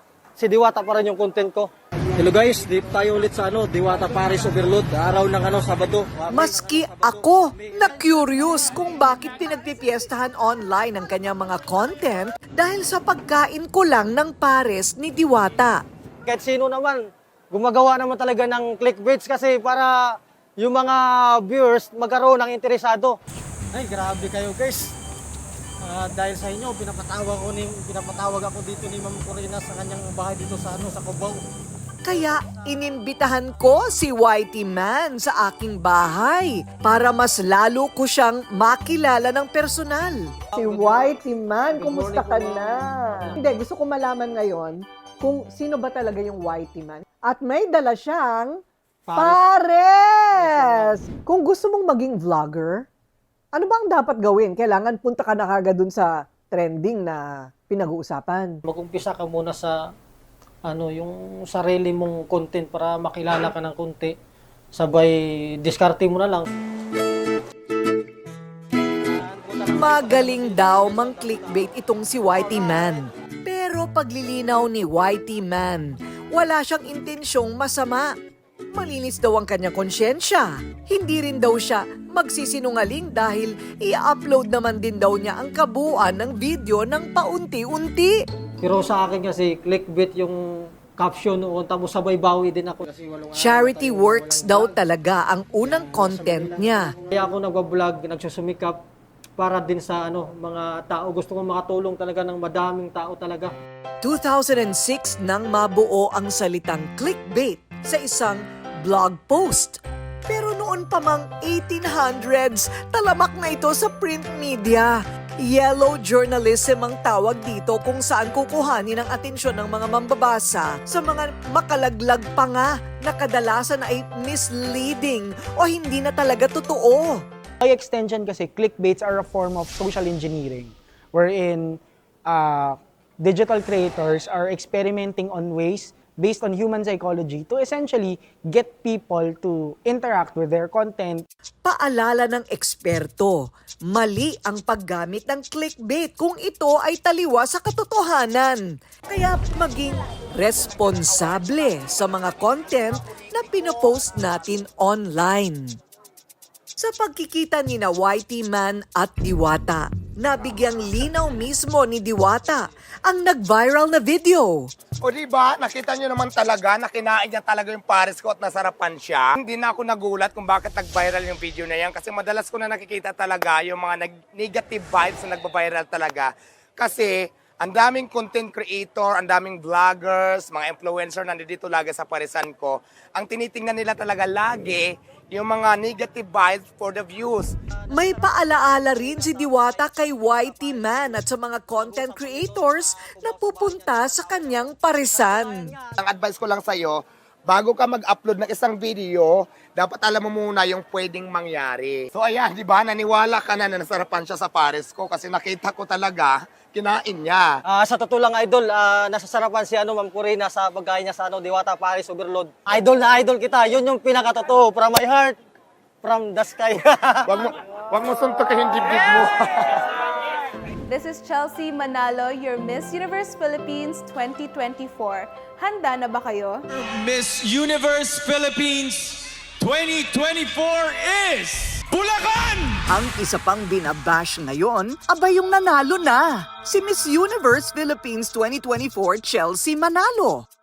si Diwata pa rin yung content ko. Hello guys, dito tayo ulit sa ano, Diwata Paris Overload, araw ng ano, Sabado. Maski ako na curious kung bakit pinagpipiestahan online ang kanyang mga content dahil sa pagkain ko lang ng pares ni Diwata. Kahit sino naman, gumagawa naman talaga ng clickbaits kasi para yung mga viewers magkaroon ng interesado. Ay, grabe kayo guys. Ah, dahil sa inyo, pinapatawag ko ni pinapatawag ako dito ni Ma'am Corina sa kanyang bahay dito sa ano sa Cubao. Kaya inimbitahan ko si Whitey Man sa aking bahay para mas lalo ko siyang makilala ng personal. Si Whitey Man, kumusta ka na? Hindi, gusto ko malaman ngayon kung sino ba talaga yung Whitey Man. At may dala siyang pares! Kung gusto mong maging vlogger, ano ba ang dapat gawin? Kailangan punta ka na kagad dun sa trending na pinag-uusapan. Mag-umpisa ka muna sa ano, yung sarili mong content para makilala ka ng konti. Sabay, diskarte mo na lang. Magaling daw mang clickbait itong si Whitey Man. Pero paglilinaw ni Whitey Man, wala siyang intensyong masama. Malinis daw ang kanyang konsyensya. Hindi rin daw siya magsisinungaling dahil i-upload naman din daw niya ang kabuuan ng video ng paunti-unti. Pero sa akin kasi, clickbait yung caption noon, tapos sabay bawi din ako. Charity works daw talaga ang unang content niya. Kaya ako nagbablog, nagsusumikap para din sa ano mga tao. Gusto kong makatulong talaga ng madaming tao talaga. 2006 nang mabuo ang salitang clickbait sa isang blog post. Pero noon pa mang 1800s, talamak na ito sa print media. Yellow journalism ang tawag dito kung saan kukuhanin ang atensyon ng mga mambabasa sa mga makalaglag pa nga na kadalasan ay misleading o hindi na talaga totoo. By extension kasi, clickbaits are a form of social engineering wherein uh, digital creators are experimenting on ways based on human psychology to essentially get people to interact with their content Paalala ng eksperto, mali ang paggamit ng clickbait kung ito ay taliwa sa katotohanan. Kaya maging responsable sa mga content na pinopost natin online. Sa pagkikita ni na YT Man at Diwata, nabigyang linaw mismo ni Diwata ang nag-viral na video. O di ba? Nakita nyo naman talaga na kinain niya talaga yung pares ko at nasarapan siya. Hindi na ako nagulat kung bakit nag-viral yung video na yan kasi madalas ko na nakikita talaga yung mga negative vibes na nagba-viral talaga. Kasi ang daming content creator, ang daming vloggers, mga influencer na nandito lagi sa parisan ko. Ang tinitingnan nila talaga lagi yung mga negative vibes for the views. May paalaala rin si Diwata kay YT Man at sa mga content creators na pupunta sa kanyang parisan. Ang advice ko lang sa'yo, bago ka mag-upload ng isang video, dapat alam mo muna yung pwedeng mangyari. So ayan, di ba, naniwala ka na na nasarapan siya sa pares ko kasi nakita ko talaga, kinain niya. Ah, sa totoo lang, idol, ah, nasasarapan si ano, Ma'am Corina sa pagkain niya sa ano, Diwata Paris Overload. Idol na idol kita, yun yung pinakatotoo, from my heart, from the sky. Wag mo, wag mo suntukin dibdib mo. This is Chelsea Manalo, your Miss Universe Philippines 2024. Handa na ba kayo? Miss Universe Philippines 2024 is Bulacan! Ang isa pang binabash ngayon, abay yung nanalo na. Si Miss Universe Philippines 2024 Chelsea Manalo.